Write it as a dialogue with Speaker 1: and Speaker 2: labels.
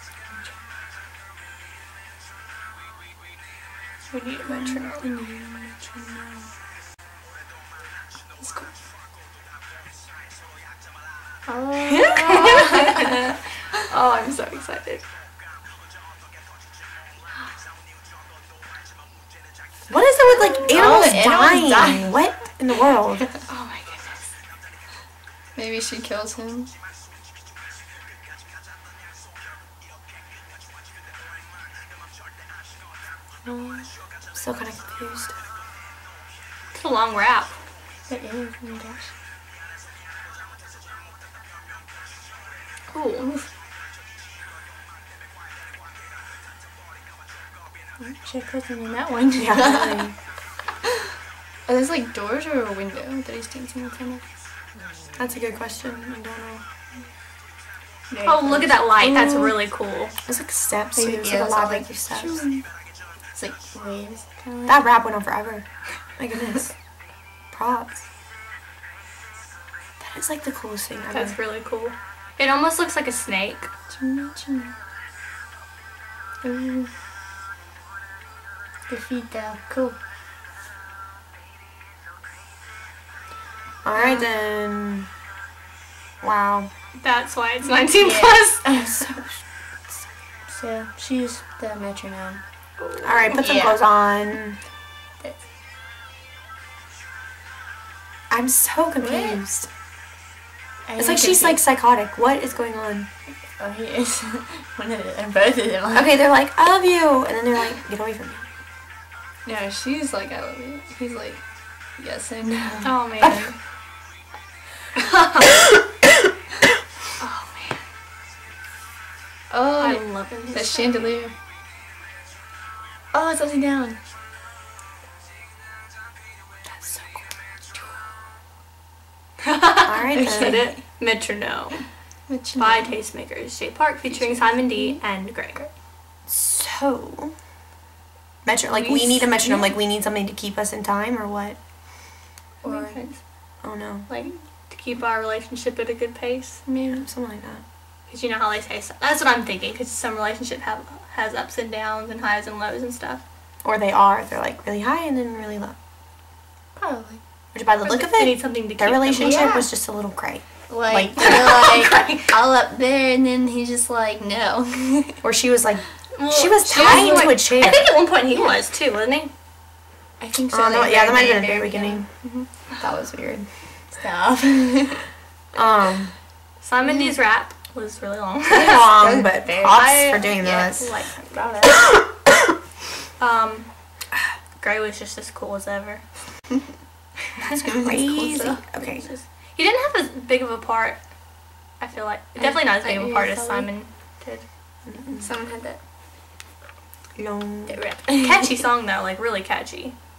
Speaker 1: We need a metronome.
Speaker 2: That's cool. Oh.
Speaker 1: Oh, I'm so excited.
Speaker 3: What is it with like animals,
Speaker 2: the animals
Speaker 3: dying?
Speaker 2: dying.
Speaker 3: What in the world?
Speaker 1: Oh my goodness.
Speaker 2: Maybe she kills him.
Speaker 3: I'm Still kind of confused.
Speaker 1: It's a long rap.
Speaker 2: It is. Oh my gosh.
Speaker 1: Cool.
Speaker 2: Should I them in that one?
Speaker 3: Yeah.
Speaker 2: Are those like doors or a window that he's dancing in front of?
Speaker 3: That's a good question. I don't know.
Speaker 1: Oh, look at that light. That's really cool.
Speaker 3: It's like steps
Speaker 2: Maybe-.
Speaker 3: It's
Speaker 2: yeah,
Speaker 3: like a lot of
Speaker 2: like
Speaker 3: like steps.
Speaker 2: It's like waves. Kind of
Speaker 3: That rap went on forever. My goodness. Props. That is like the coolest thing ever.
Speaker 1: That's really cool. It almost looks like a snake.
Speaker 2: Ooh. The feet though. Cool.
Speaker 3: Alright then. Wow.
Speaker 1: That's why it's 19
Speaker 2: Yeah.
Speaker 1: plus.
Speaker 3: So,
Speaker 2: So she's the metronome.
Speaker 3: Alright, put some
Speaker 2: Yeah.
Speaker 3: clothes on. I'm so confused.
Speaker 2: I
Speaker 3: It's like she's like psychotic. What is going on?
Speaker 2: Oh, he is. One of them. Both of them. are.
Speaker 3: Okay, they're like, I love you. And then they're like, get away from me.
Speaker 2: No, she's like, I love you. He's like, yes, I know.
Speaker 1: Oh man. oh man.
Speaker 2: Oh,
Speaker 1: I love him.
Speaker 2: the
Speaker 1: this.
Speaker 2: chandelier. Oh, it's upside down.
Speaker 3: Cool. Alright
Speaker 1: I
Speaker 3: then.
Speaker 1: said it. Metronome
Speaker 2: Which
Speaker 1: by Tastemakers. Jay Park featuring Simon D and Gray.
Speaker 3: So, metro like we need a metronome like we need something to keep us in time or what?
Speaker 2: Or
Speaker 1: Makes sense.
Speaker 3: Oh no.
Speaker 1: Like to keep our relationship at a good pace.
Speaker 3: Yeah, something like that.
Speaker 1: Because you know how they say so. That's what I'm thinking. Because some relationship have has ups and downs and highs and lows and stuff.
Speaker 3: Or they are. They're like really high and then really low.
Speaker 2: probably.
Speaker 3: Which by the look of it,
Speaker 1: something to keep
Speaker 3: their relationship
Speaker 2: Yeah.
Speaker 3: was just a little cray.
Speaker 2: Like,
Speaker 3: Like-
Speaker 2: like all up there, and then he's just like, no.
Speaker 3: Or she was like
Speaker 1: Well,
Speaker 3: she was tied
Speaker 1: like-
Speaker 3: to a chair.
Speaker 1: I think at one point he was too, wasn't he?
Speaker 2: I think so.
Speaker 3: Oh,
Speaker 2: like,
Speaker 3: yeah, that might have been the very beginning. That was weird.
Speaker 2: Stop.
Speaker 3: Um,
Speaker 1: Simon D's rap was really long.
Speaker 3: long, but
Speaker 2: Very-
Speaker 3: props for doing
Speaker 1: yeah,
Speaker 3: this.
Speaker 1: Like, um, Gray was just as cool as ever.
Speaker 3: That's crazy. Okay.
Speaker 1: He didn't have as big of a part. I feel like definitely not as big of a part as Simon did.
Speaker 2: Someone had that.
Speaker 3: Long.
Speaker 1: Catchy song though, like really catchy.